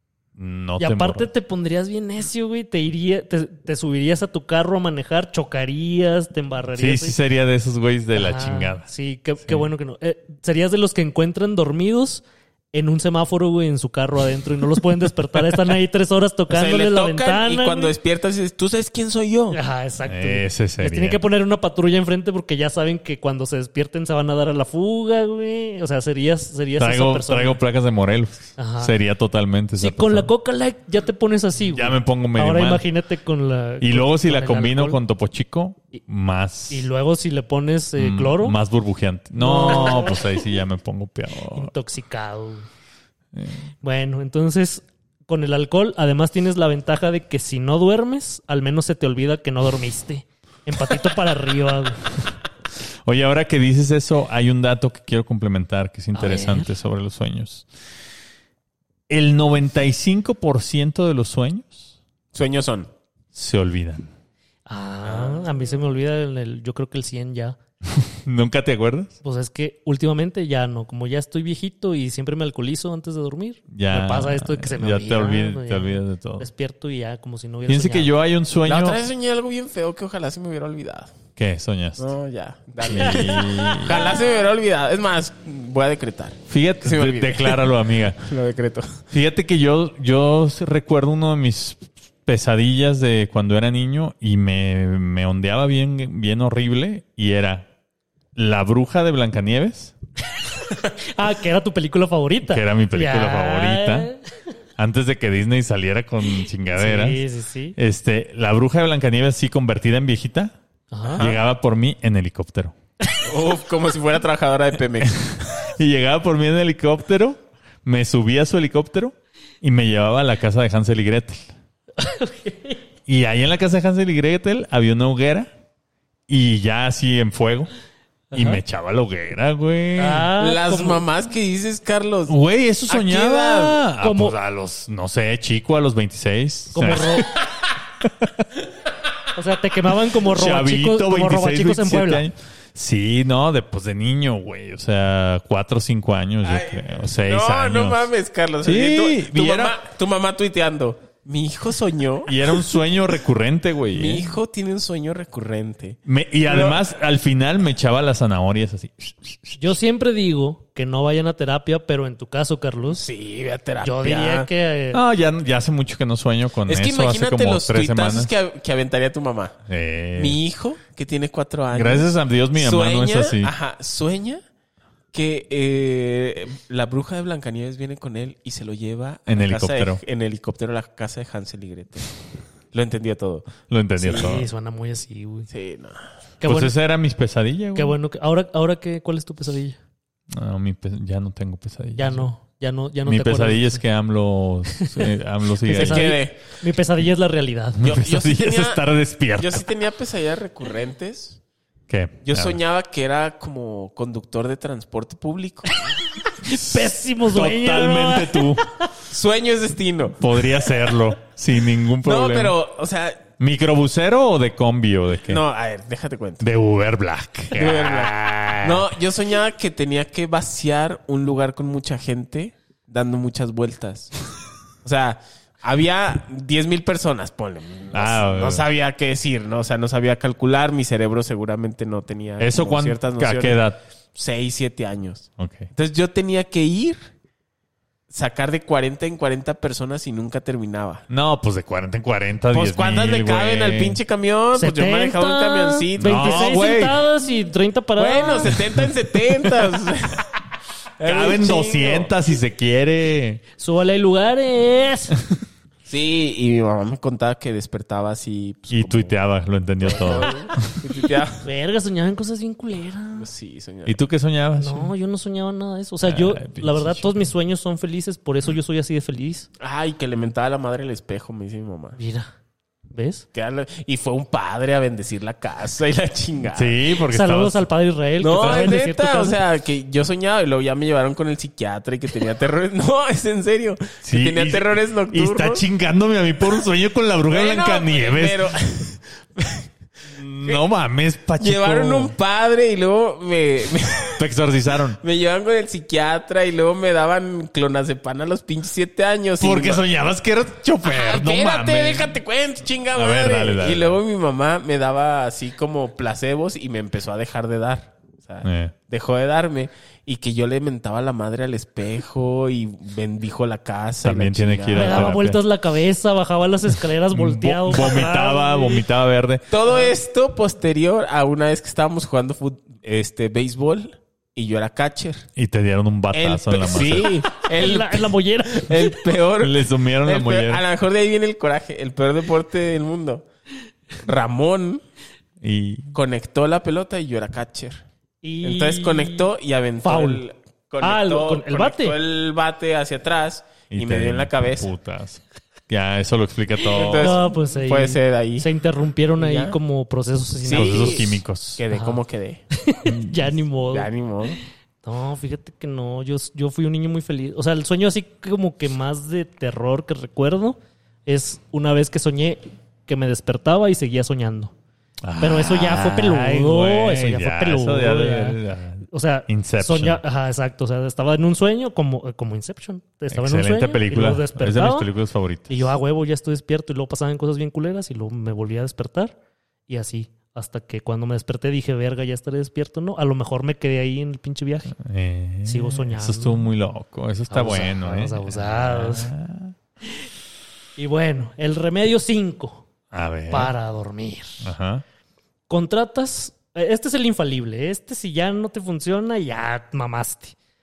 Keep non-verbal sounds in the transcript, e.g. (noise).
no y te aparte emborra- te pondrías bien necio, güey. Te, iría, te, te subirías a tu carro a manejar, chocarías, te Sí, embarrarías. sí sería de esos güeyes de la Ah, chingada. Sí, qué, qué bueno que no. Eh, serías de los que encuentran dormidos en un semáforo, güey, en su carro adentro y no los pueden despertar. Están ahí tres (laughs) horas O sea, tocándole le la tocan ventana. y cuando güey. despiertas dices, ¿tú sabes quién soy yo? Ajá, exacto. güey. Ese sería. Les tienen que poner una patrulla enfrente porque ya saben que cuando se despierten se van a dar a la fuga, güey. O sea, serías, serías esa Traigo, persona. traigo placas de Morelos. Ajá. Sería totalmente esa si con la persona. Coca Light ya te pones así, güey. Ya me pongo medio Ahora mal. imagínate con la. Y con- luego si la el combino alcohol. con Topo Chico, más... mm, Y luego si le pones eh, cloro, Más burbujeante. No, pues ahí sí ya me pongo (laughs) peor. intoxicado. Eh. Bueno, entonces con el alcohol además tienes la ventaja de que si no duermes, al menos se te olvida que no dormiste. Empatito para arriba. güey. Oye, ahora que dices eso, hay un dato que quiero complementar que es A interesante sobre los sueños. El 95% de los sueños Sueños son. se olvidan. (laughs) Ah, a mí se me olvida el- el- yo creo que el 100 ya. ¿Nunca te acuerdas? Pues es que últimamente ya no, como ya estoy viejito y siempre me alcoholizo antes de dormir. Ya. me pasa esto de que se me ya olvida. Te olvidas, güey. te olvidas de todo. Despierto y ya como si no hubiera Fíjense que soñado. yo hay un sueño. La otra vez soñé algo bien feo que ojalá se me hubiera olvidado. ¿Qué? ¿Soñas? No, ya. (laughs) Y- Dale. Ojalá se me hubiera olvidado. Es más, voy a decretar. Fíjate, Se me de- olvidó. decláralo, amiga. Lo decreto. Fíjate que yo, yo recuerdo uno de mis pesadillas de cuando era niño y me, me ondeaba bien, bien horrible y era la bruja de Blancanieves, Ah, que era tu película favorita. que era mi película Ya. favorita, antes de que Disney saliera con chingaderas. Sí, sí, sí. Este, la bruja de Blancanieves, sí convertida en viejita, Ajá. llegaba por mí en helicóptero. Uf, como si fuera trabajadora de Pemex. Y llegaba por mí en helicóptero, me subía a su helicóptero y me llevaba a la casa de Hansel y Gretel. Y ahí en la casa de Hansel y Gretel había una hoguera y ya así en fuego. Y me echaba a la hoguera, güey. Ah, Las como- mamás que dices, Carlos. Güey, eso ¿A qué soñaba. edad? Ah, Como- pues, a los, no sé, chico, a los 26. Como O sea, ro- O sea, te quemaban como (laughs) robachicos, Chavito, como 26, robachicos 27 en Puebla. años. Sí, no, de, pues de niño, güey. O sea, 4 o 5 años, Ay, yo creo. 6 no, años. no mames, Carlos. Sí, Oye, tu, tu viera- mamá, tu mamá tuiteando. Mi hijo soñó. Y era un sueño recurrente, güey. Mi ¿eh? hijo tiene un sueño recurrente. Me- y además, al final me echaba las zanahorias así. Yo siempre digo que no vayan a terapia, pero en tu caso, Carlos, Sí, ve a terapia. yo diría que eh, No, Ah, ya, ya hace mucho que no sueño con Es que eso. Hace imagínate como los tres tuitazos semanas. que, que aventaría tu mamá. Eh, Mi hijo, que tiene cuatro años. gracias a Dios, mi mamá no es sueña- Ah, así. Ajá, sueña que eh, la bruja de Blancanieves viene con él y se lo lleva a En la casa de- helicóptero. en helicóptero a la casa de Hansel y Gretel. Lo entendía todo. Lo entendí todo. sí, suena muy así, güey. Sí, no. Qué, pues bueno, esa era mis pesadillas, güey. qué bueno. que- Ahora, ahora qué, ¿cuál es tu pesadilla? No, mi pes- ya no tengo pesadillas. Ya no, ya no, ya no mi te acuerdas. pesadilla es que (laughs) AMLO, eh, AMLO sigue ahí. Pesadi- quede. Mi pesadilla es la realidad. Mi Yo- yo (laughs) sí pesadilla es tenía- estar despierto. Yo sí tenía pesadillas recurrentes. ¿Qué? Ah, Yo A ver. soñaba que era como conductor de transporte público. (laughs) Pésimo sueño. Totalmente tú. Sueño es destino. Podría serlo sin ningún problema. No, pero, o sea, ¿Microbusero o de combi o de qué? no, a ver, déjate cuento. De Uber Black. Ah. De verdad. No, yo soñaba que tenía que vaciar un lugar con mucha gente dando muchas vueltas. O sea, había 10 mil personas, ponle. No, Ah, no bueno. sabía qué decir, ¿no? O sea, no sabía calcular. Mi cerebro seguramente no tenía ¿Eso como cuándo? ciertas ¿A qué edad? 6, 7 años. Ok. Entonces yo tenía que ir, sacar de 40 en 40 personas y nunca terminaba. No, pues de 40 en 40, Pues 10,000, cuántas le caben güey. al pinche camión. Pues yo 70, manejaba un camioncito. 26 No, güey. sentadas y 30 paradas. Bueno, 70 en 70. o sea. Era un Caben chingo. 200 si se quiere. Súbale hay lugares. (laughs) Sí, y mi mamá me contaba que despertaba así. pues, Y como- tuiteaba, lo entendió todo. (laughs) Y tuiteaba. Verga, soñaba en cosas bien culeras. Sí, señor. ¿Y tú qué soñabas? No, yo no soñaba nada de eso. O sea, yo, Ay, la verdad, pinche todos mis sueños son felices, por eso yo soy así de feliz. Ay, que le mentaba la madre el espejo, me dice mi mamá. Mira, ¿ves? Que habla- Y fue un padre a bendecir la casa y la chingada. Sí, porque Saludos estabas- al padre Israel. que te No, va a es bendecir tu neta, casa. o sea, que yo soñaba y luego ya me llevaron con el psiquiatra y que tenía terrores. (laughs) No, es en serio. Que Sí, tenía y- terrores Y nocturnos. está chingándome a mí por un sueño con la bruja Bueno, Blancanieves. (laughs) Pero No mames, Pacheco. llevaron un padre y luego me, (laughs) me, Te (laughs) exorcizaron. me llevaron con el psiquiatra y luego me daban clonazepam a los pinches siete años. y Porque mi ma- soñabas que eras chofer. Ah, no Espérate, mames. déjate cuento, chinga A ver, madre. dale, dale. Y luego mi mamá me daba así como placebos y me empezó a dejar de dar. O sea, Eh. dejó de darme. Y que yo le mentaba la madre al espejo y bendijo la casa. y la También tiene que ir a Me chingada. daba terapia. vueltas la cabeza, bajaba las escaleras Vo- volteado. para vomitaba, atrás, güey. vomitaba verde. Todo esto posterior a una vez que estábamos jugando fut- este béisbol y yo era catcher. Y te dieron un El batazo en la pe- mano. (laughs) sí, En el, la, en la mollera. el peor. Le sumieron la el peor- mollera. a lo mejor de ahí viene el coraje. El peor deporte del mundo. Ramón Y conectó la pelota y yo era catcher. Y... Entonces conectó y aventó Foul. el, Ah, el- con- el conectó bate. el bate hacia atrás y, me te dio en la cabeza. Putas. Ya, eso lo (laughs) explica todo. Entonces, No, pues ahí- puede ser ahí. Se interrumpieron ahí ¿Ya? como procesos así. Sí. Procesos químicos. Quedé como quedé. (laughs) ya ni modo. De ánimo. No, fíjate que no. Yo, yo fui un niño muy feliz. O sea, el sueño así como que más de terror que recuerdo es una vez que soñé que me despertaba y seguía soñando. Pero eso ya fue peludo, Ay, güey, eso ya fue peludo, ya. O sea, Inception. soña- ajá, exacto. O sea, estaba en un sueño como, como Inception. Estaba en un Excelente sueño película. y luego es de mis despertaba. películas favoritas. Y yo, a huevo, ya estoy despierto. Y luego pasaban cosas bien culeras y luego me volví a despertar. Y así, hasta que cuando me desperté dije, verga, ya estaré despierto. No, a lo mejor me quedé ahí en el pinche viaje. Eh, sigo soñando. Eso estuvo muy loco. Eso está Abusados, bueno, ¿eh? Ah. abusados. Y bueno, el remedio 5 Ah, a ver. para dormir. Ajá. Contratas, eh, este es el infalible, este si ya no te funciona, ya mamaste.